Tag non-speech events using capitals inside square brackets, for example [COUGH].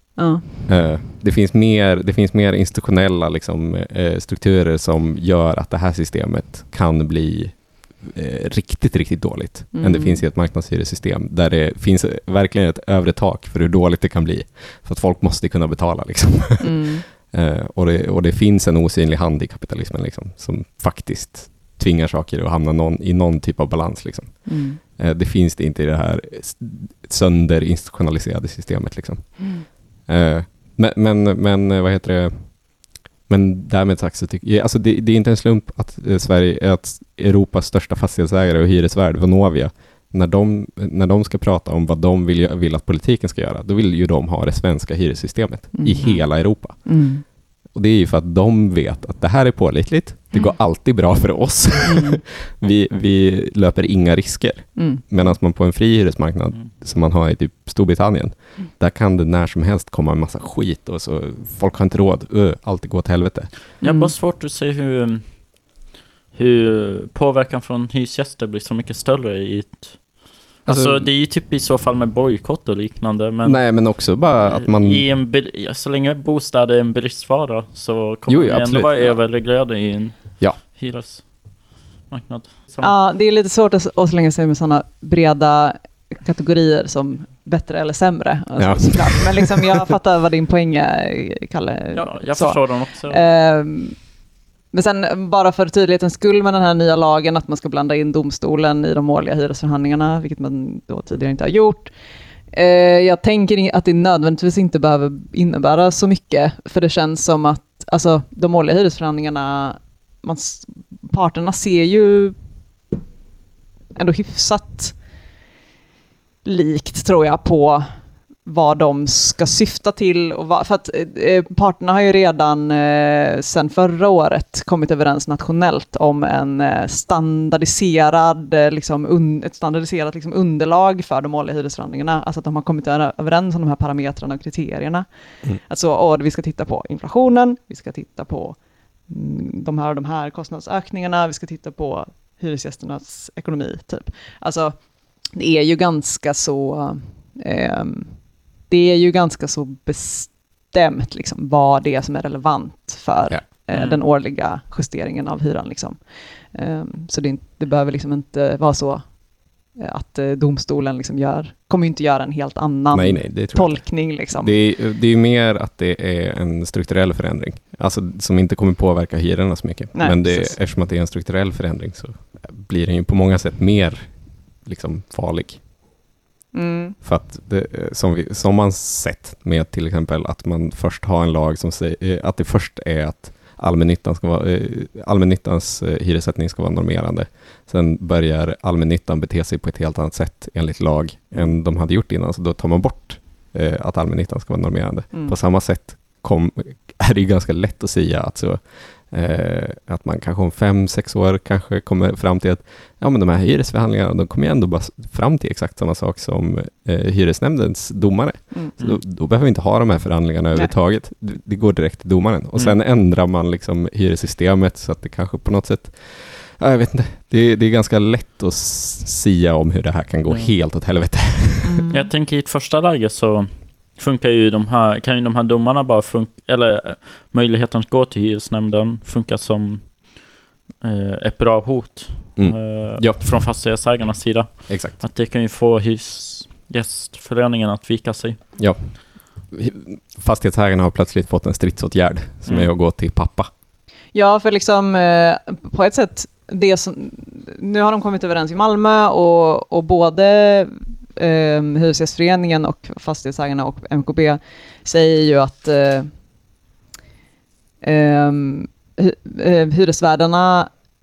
Ja. Eh, det, finns mer, det finns mer institutionella liksom, eh, strukturer som gör att det här systemet kan bli eh, riktigt, riktigt dåligt än det Mm. finns i ett marknadshyressystem där det finns verkligen ett övre tak för hur dåligt det kan bli. För att folk måste kunna betala. Liksom. Mm. [LAUGHS] Eh, och, det, och det finns en osynlig hand i kapitalismen liksom, som faktiskt tvingar saker att hamna någon, i någon typ av balans. Liksom. Mm. Eh, det finns det inte i det här sönderinstitutionaliserade systemet. Liksom. Mm. Eh, men, men, men eh, vad heter det? Men därmed sagt så tycker jag, alltså det, det är inte en slump att eh, Sverige, att Europas största fastighetsägare och hyresvärd, Vonovia, när de, när de ska prata om vad de vill, vill att politiken ska göra, då vill ju de ha det svenska hyressystemet i Mm. hela Europa. Mm. Och det är ju för att de vet att det här är pålitligt, det går alltid bra för oss, Mm. [LAUGHS] vi, vi löper inga risker. Mm. Medan man på en fri hyresmarknad Mm. som man har i typ Storbritannien, där kan det när som helst komma en massa skit och så folk har inte råd, uh, allt går åt helvete. Jag har Mm. bara svårt att se hur, hur påverkan från hyresgäster blir så mycket större i ett Alltså, det är ju typ i så fall med bojkott och liknande. Men nej, men också bara att man... i en, så länge bostad är en bristvara så kommer Jo, jo, det ändå vara Ja. överreglerade i en Ja. hyresmarknad. Som- Ja, det är lite svårt att, att slänga sig med sådana breda kategorier som bättre eller sämre. Alltså, Ja. såklart. Men liksom, jag fattar vad din poäng är, Kalle. ja, jag Så. förstår den också. Ehm, men sen bara för tydlighetens skull med den här nya lagen att man ska blanda in domstolen i de årliga hyresförhandlingarna, vilket man då tidigare inte har gjort. Eh, jag tänker att det nödvändigtvis inte behöver innebära så mycket, för det känns som att alltså, de årliga hyresförhandlingarna, man, parterna ser ju ändå hyfsat likt, tror jag, på vad de ska syfta till. Och vad, för att eh, parterna har ju redan eh, sedan förra året kommit överens nationellt om en eh, standardiserad, eh, liksom un, ett standardiserat liksom, underlag för de årliga hyresförhandlingarna. Alltså att de har kommit över- överens om de här parametrarna och kriterierna. Mm. Alltså, åh, vi ska titta på inflationen, vi ska titta på mm, de här och de här kostnadsökningarna, vi ska titta på hyresgästernas ekonomi, typ. Alltså, det är ju ganska så... ehm, det är ju ganska så bestämt liksom, vad det är som är relevant för Ja. eh, Mm. den årliga justeringen av hyran. Liksom. Ehm, så det, inte- det behöver liksom inte vara så eh, att eh, domstolen liksom gör, kommer ju inte göra en helt annan Nej, nej, tolkning. Liksom. Det är, det är mer att det är en strukturell förändring. Alltså som inte kommer påverka hyrorna så mycket. Nej, Men det, precis. eftersom att det är en strukturell förändring så blir den ju på många sätt mer liksom, farlig. Mm. För att det, eh, som, vi, som man sett med till exempel att man först har en lag som säger eh, att det först är att allmännyttan ska vara, eh, allmännyttans hyressättning ska vara normerande. Sen börjar allmännyttan bete sig på ett helt annat sätt enligt lag än de hade gjort innan. Så då tar man bort att allmännyttan ska vara normerande. Mm. På samma sätt kom, [LAUGHS] är det ganska lätt att säga att, så, eh, att man kanske om fem, sex år kanske kommer fram till att ja, men de här hyresförhandlingarna, de kommer ju ändå bara fram till exakt samma sak som eh, hyresnämndens domare. Mm. Så då, då behöver vi inte ha de här förhandlingarna överhuvudtaget. Det, det går direkt till domaren. Och sen Mm. ändrar man liksom hyressystemet så att det kanske på något sätt Ja, jag vet inte. Det, det är ganska lätt att sia om hur det här kan gå Ja. helt åt helvete. Mm. Jag tänker i ett första läge så funkar ju de här, kan ju de här domarna bara funka, eller eh, möjligheten att gå till hyresnämnden funka som eh, ett bra hot Mm. eh, Ja. från fastighetsägarnas sida. Exakt. Att det kan ju få hyresgästföreningen att vika sig. Fastighetsägarna har plötsligt fått en stridsåtgärd som Mm. är att gå till pappa. Ja, för liksom eh, på ett sätt, det som, nu har de kommit överens i Malmö och, och både eh, Hyresgästföreningen och Fastighetsägarna och MKB säger ju att eh, ehm, eh, hyresvärdarna